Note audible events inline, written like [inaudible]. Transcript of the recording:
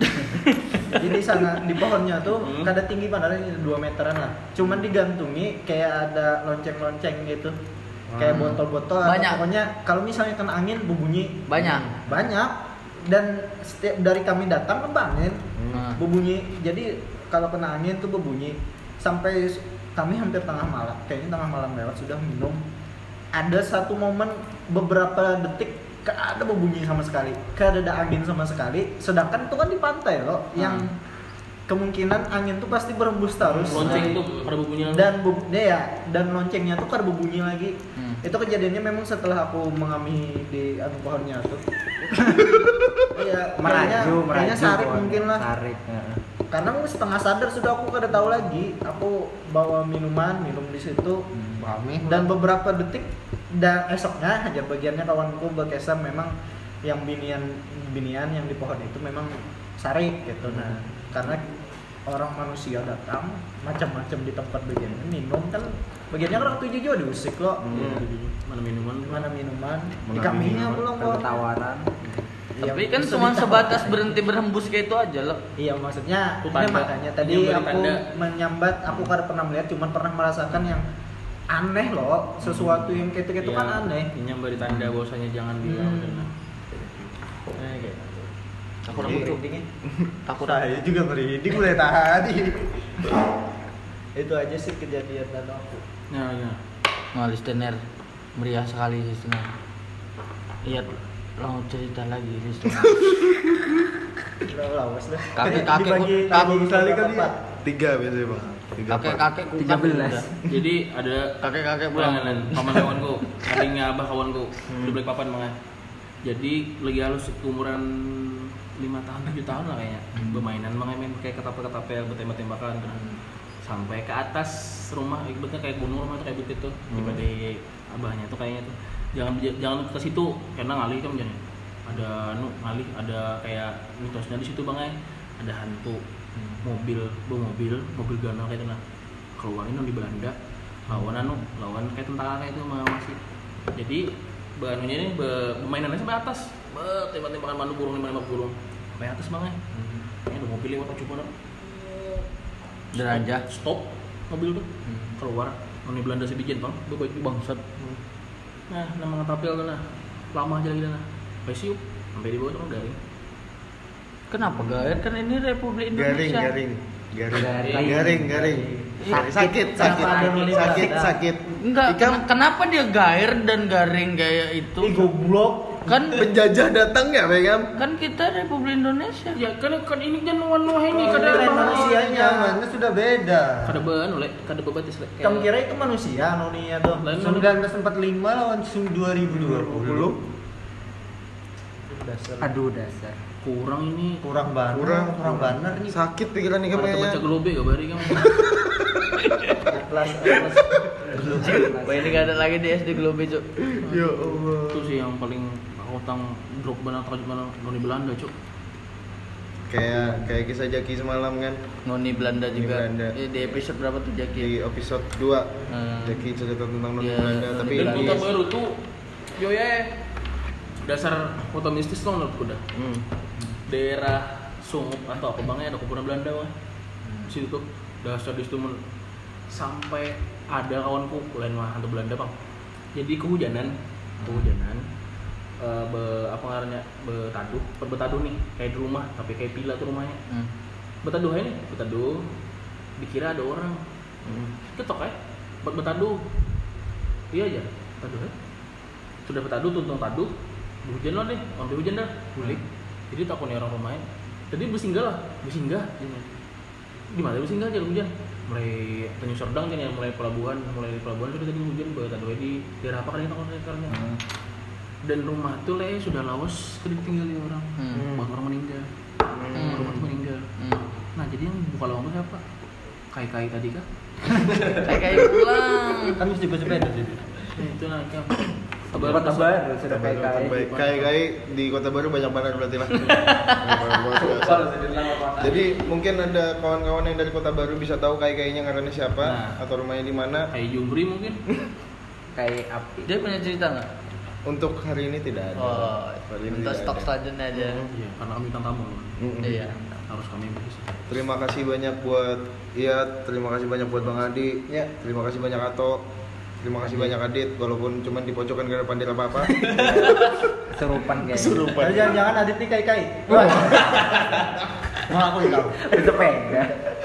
jadi sana di pohonnya tuh Hmm. kada tinggi padahal ini 2 meteran lah cuman digantungi kayak ada lonceng-lonceng gitu kayak Hmm. botol-botol Banyak. pokoknya kalau misalnya kena angin berbunyi Banyak. banyak dan setiap dari kami datang kebangin Hmm. Nah. berbunyi jadi kalau kena angin tuh berbunyi sampai s- kami hampir tengah malam kayaknya tengah malam lewat sudah minum ada satu momen beberapa detik gak ada berbunyi sama sekali gak ada angin sama sekali sedangkan itu kan di pantai loh yang kemungkinan angin tuh pasti berembus terus Lonceng itu pada bukunya dan bu- dia ya dan loncengnya tuh kan berbunyi lagi Hmm. itu kejadiannya memang setelah aku mengami di anu pohonnya [laughs] tuh iya kayaknya meraju meraju kayaknya sarip pohon. mungkin lah sarip ya. karena aku setengah sadar sudah aku kada tahu lagi aku bawa minuman minum di situ Mami. dan beberapa detik dan esoknya hajar bagiannya kawanku berkesam memang yang binian binian yang di pohon itu memang sari gitu nah karena orang manusia datang macam-macam di tempat bagiannya minum kan bagiannya kan tujuh juga diusik loh Iya. mana minuman? mana minuman di Mana kambingnya minuman, belum Ada kok tawaran Iya, Tapi kan bisa cuma ditawar. sebatas berhenti berhembus kayak itu aja loh. Iya maksudnya Itu ini tanda. makanya tadi Ini yang aku bertanda. menyambat aku kada pernah melihat cuman pernah merasakan yang aneh loh sesuatu yang kayak gitu kan aneh. Iya, Nyambar di tanda bahwasanya jangan bilang. Hmm. dan- Nah, kayak gitu. Takut Jadi, aku merinding ya. takut aku. Saya juga merinding mulai tadi. Itu aja sih kejadian dan aku. Nah, ya. Nah, listener meriah sekali listener. Iya, mau cerita lagi listener. [laughs] Udah lawas dah. Kakek-kakek Dibagi- ku- kakek dibagi Sekali berapa? kali ya. tiga biasanya bang tiga part. Kakek-kakek ku kan 13. udah. Jadi ada Kakek-kakek pulang. Pulang lain paman kawanku, adiknya abah kawanku, Hmm. di black papan mangan. Jadi lagi halus umuran 5 tahun, 7 tahun lah kayaknya. Hmm. Bermainan mangan main kayak ketapel-ketapel, bertembak-tembakan. Sampai ke atas rumah, ibaratnya kayak gunung rumah tuh kayak bukit tuh. Tiba di abahnya tuh kayaknya tuh. Jangan j- jangan ke situ karena ngalih kan jangan. Ada nu ngalih, ada kayak mitosnya di situ bang eh. Ada hantu, mobil, bawa mobil, mobil ganal kayak gitu nah. Keluarin di Belanda, lawan anu lawan kayak tentara kayak itu sama masih jadi bahannya ini be- permainannya sampai atas Be- tembak-tembakan manu burung tembak burung sampai atas ya. banget ini ada mobil lewat aku coba dong. Derajah. stop mobil tuh Hmm. keluar Noni Belanda sebijin bang gue baik bangsat nah nama ngetapel tuh nah lama aja lagi dah, nah sampai siup sampai di bawah tuh kan garing Kenapa gair? Kan ini Republik garing Indonesia. garing garing Garing. garing garing Sakit. sakit sakit Kenapa ada sakit nulis sakit, ada? sakit. Enggak, Ikam ken- kenapa dia gair dan garing kayak itu? Ih goblok. Kan penjajah datang ya Begam kan kita Republik Indonesia. ya kan kan ini kan nuan nuahnya kada Ini bahan manusianya. Zamannya sudah beda. kada bahan oleh kada bebatis oleh Kamu kira itu manusia noninya tuh? Lain Sudah 1945 lawan su- 2020 dasar. aduh dasar kurang ini kurang banget Kurang. kurang banget nih sakit pikiran Ikam Ada kayaknya baca gelobe gak bari kamu Plus, plus. Wah ini gak ada lagi di SD Globe cuk. Ya Allah. [laughs] itu sih yang paling utang drop banget atau gimana dari Belanda cuk Kayak kayak kisah Jaki semalam kan Ngoni Belanda Iya, Ngoni juga. Belanda. Eh, di episode berapa tuh Jaki? di episode 2 Eh, Jaki cerita tentang non Iya, Belanda Noni tapi dan Belanda. di kota baru tuh yo ya dasar kota mistis tuh menurutku dah Hmm. daerah Sungup atau apa bangnya ada kuburan Belanda wah Di situ tuh dasar di situ men- sampai ada kawanku lain mah hantu Belanda bang jadi kehujanan kehujanan Eh, be, apa ngarannya betaduh per betaduh nih kayak di rumah tapi kayak pila tuh rumahnya hmm. betaduh aja nih betaduh dikira ada orang ketok ya buat betadu iya aja betadu ya sudah betadu tuntung tadu hujan lah deh sampai hujan dah gulik jadi takut nih orang pemain jadi bersinggah lah bersinggah gini gimana bersinggah aja hujan mulai Tanjung Serdang kan ya mulai pelabuhan mulai dari pelabuhan tuh tadi hujan buat tadu di daerah apa kan ini takut karena dan rumah tuh leh sudah lawas kena tinggal ya orang Hmm. Bahkan orang meninggal Hmm. rumah tuh meninggal Hmm. nah jadi yang buka lowongan siapa kai-kai tadi kah Kayak kayak pulang. kan mesti gue sepeda jadi Nah, itu nanti apa? Tempat terbaik sudah Kota kayak Baru terbaik. Kayak kayak di Kota Baru banyak banget berarti [laughs] lah. Banyak banget. Jadi mungkin ada kawan-kawan yang dari Kota Baru bisa tahu kayak kayaknya karena siapa Nah. atau rumahnya di mana. Kayak Jumri mungkin. kayak api. Dia punya cerita nggak? Untuk hari ini tidak ada. Oh, Hari ini untuk tidak stok ada. selanjutnya aja. Iya, karena kami kan tamu. Mm-mm. Iya. Harus kami bisa. Terima kasih banyak buat Iya, terima kasih banyak buat Bang Adi. Ya. Terima kasih banyak Ato. Terima kasih banyak Adit walaupun cuman di pojokan gak ada pandil [laughs] apa-apa. Serupan kayak. Tapi jangan-jangan adit nih kai kai wah [laughs] mau aku yang tahu Sepeda.